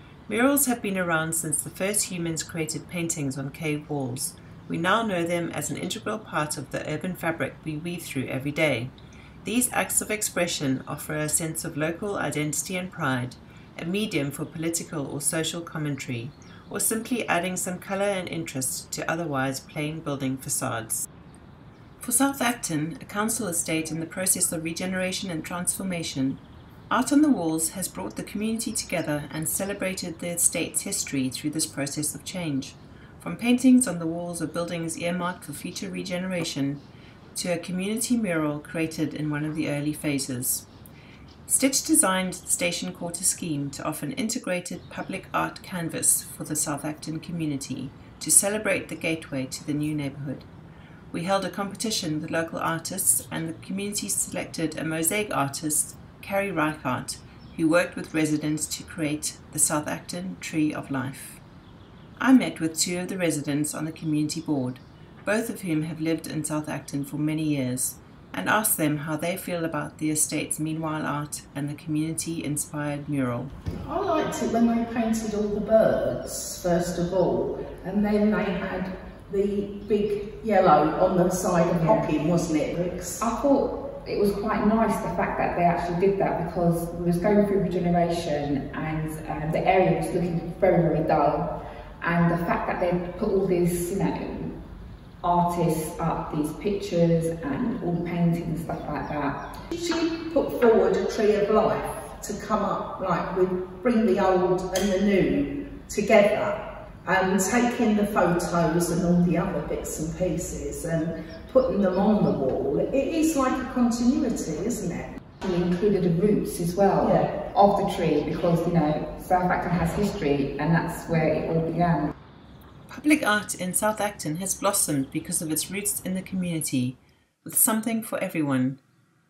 Murals have been around since the first humans created paintings on cave walls. We now know them as an integral part of the urban fabric we weave through every day. These acts of expression offer a sense of local identity and pride, a medium for political or social commentary, or simply adding some colour and interest to otherwise plain building facades. For South Acton, a council estate in the process of regeneration and transformation, Art on the Walls has brought the community together and celebrated the estate's history through this process of change. From paintings on the walls of buildings earmarked for future regeneration to a community mural created in one of the early phases. Stitch designed the Station Quarter scheme to offer an integrated public art canvas for the South Acton community to celebrate the gateway to the new neighbourhood. We held a competition with local artists and the community selected a mosaic artist Carrie Reichardt, who worked with residents to create the South Acton Tree of Life. I met with two of the residents on the community board, both of whom have lived in South Acton for many years, and asked them how they feel about the estate's Meanwhile art and the community-inspired mural. I liked it when they painted all the birds, first of all, and then they had the big yellow on the side of Hocking, wasn't it, Rix? I thought it was quite nice the fact that they actually did that because we was going through regeneration and um, the area was looking very, very dull. And the fact that they put all these, you know, artists up, these pictures and all the paintings, stuff like that. She put forward a tree of life to come up, like, with bring the old and the new together and taking the photos and all the other bits and pieces and putting them on the wall. It is like a continuity, isn't it? We included the roots as well yeah. of the tree because, you know, South Acton has history and that's where it all began. Public art in South Acton has blossomed because of its roots in the community, with something for everyone.